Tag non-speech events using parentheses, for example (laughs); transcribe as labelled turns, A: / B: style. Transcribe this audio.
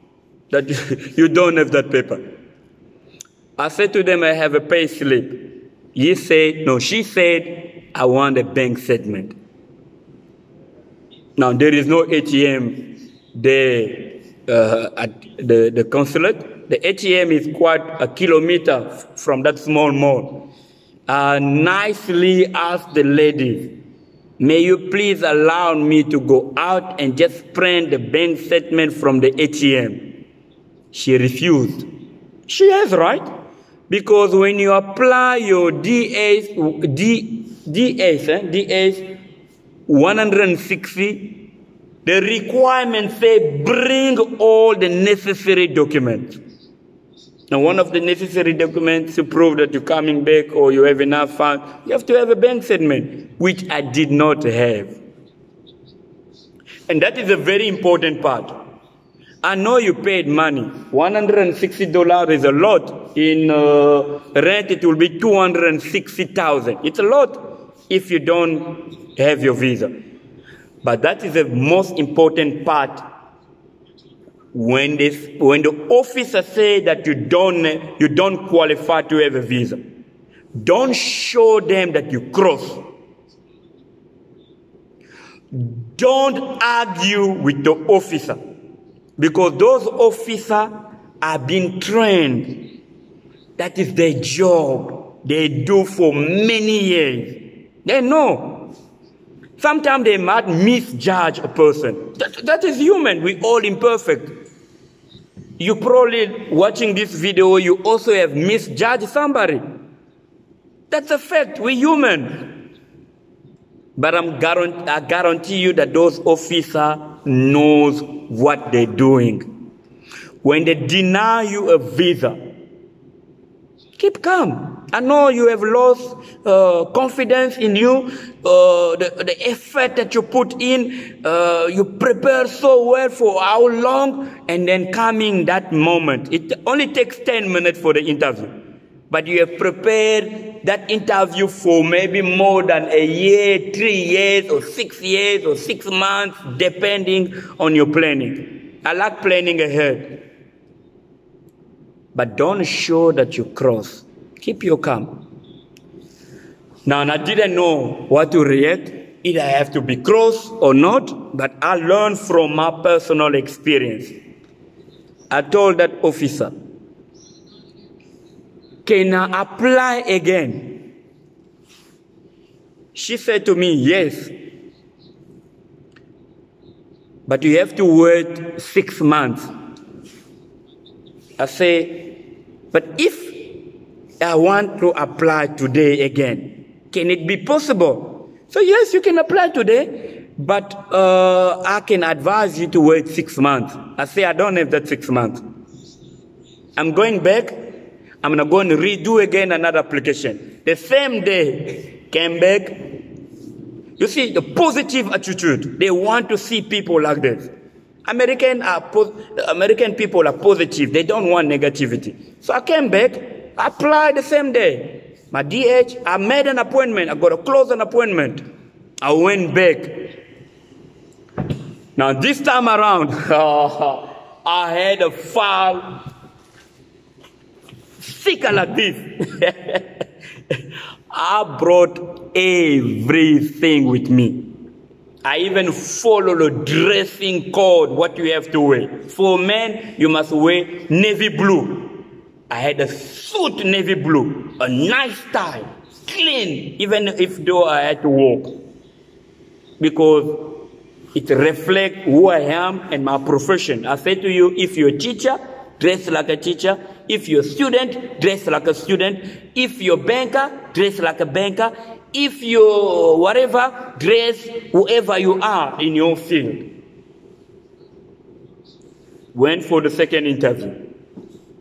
A: that (laughs) you don't have that paper. I said to them, I have a pay slip. He said, no, she said, I want a bank statement. Now, there is no ATM there uh, at the, the consulate. The ATM is quite a kilometer from that small mall. I nicely asked the lady, may you please allow me to go out and just print the bank statement from the ATM? She refused. She has right. Because when you apply your DS, D, DS, eh, DS 160, the requirements say bring all the necessary documents. Now, one of the necessary documents to prove that you're coming back or you have enough funds, you have to have a bank statement, which I did not have. And that is a very important part. I know you paid money. $160 is a lot. In uh, rent, it will be 260000 It's a lot if you don't have your visa. But that is the most important part when, this, when the officer say that you don't, you don't qualify to have a visa. Don't show them that you cross. Don't argue with the officer because those officers are being trained. That is their job. They do for many years. They know. Sometimes they might misjudge a person. That, that is human. We all imperfect. You probably watching this video, you also have misjudged somebody. That's a fact. We're human. But I'm guarantee, I guarantee you that those officers knows what they're doing. When they deny you a visa, keep calm. I know you have lost uh, confidence in you, uh, the, the effort that you put in, uh, you prepare so well for how long, and then coming that moment. It only takes 10 minutes for the interview. But you have prepared that interview for maybe more than a year, three years, or six years, or six months, depending on your planning. I like planning ahead. But don't show that you cross. Keep your calm. Now, I didn't know what to react. Either I have to be cross or not, but I learned from my personal experience. I told that officer, can I apply again? She said to me, Yes. But you have to wait six months. I say, But if I want to apply today again, can it be possible? So, yes, you can apply today, but uh, I can advise you to wait six months. I say, I don't have that six months. I'm going back I'm going to go and redo again another application. The same day, came back. You see, the positive attitude. They want to see people like this. American, are American people are positive. They don't want negativity. So I came back, Applied the same day. My DH, I made an appointment. I got to close an appointment. I went back. Now this time around, (laughs) I had a file thicker like this. (laughs) I brought everything with me. I even follow the dressing code, what you have to wear. For men, you must wear navy blue. I had a suit navy blue, a nice tie, clean, even if though I had to walk. Because it reflects who I am and my profession. I say to you, if you're a teacher, dress like a teacher. If you're a student, dress like a student. If you're a banker, dress like a banker. If you're whatever, dress whoever you are in your field. Went for the second interview.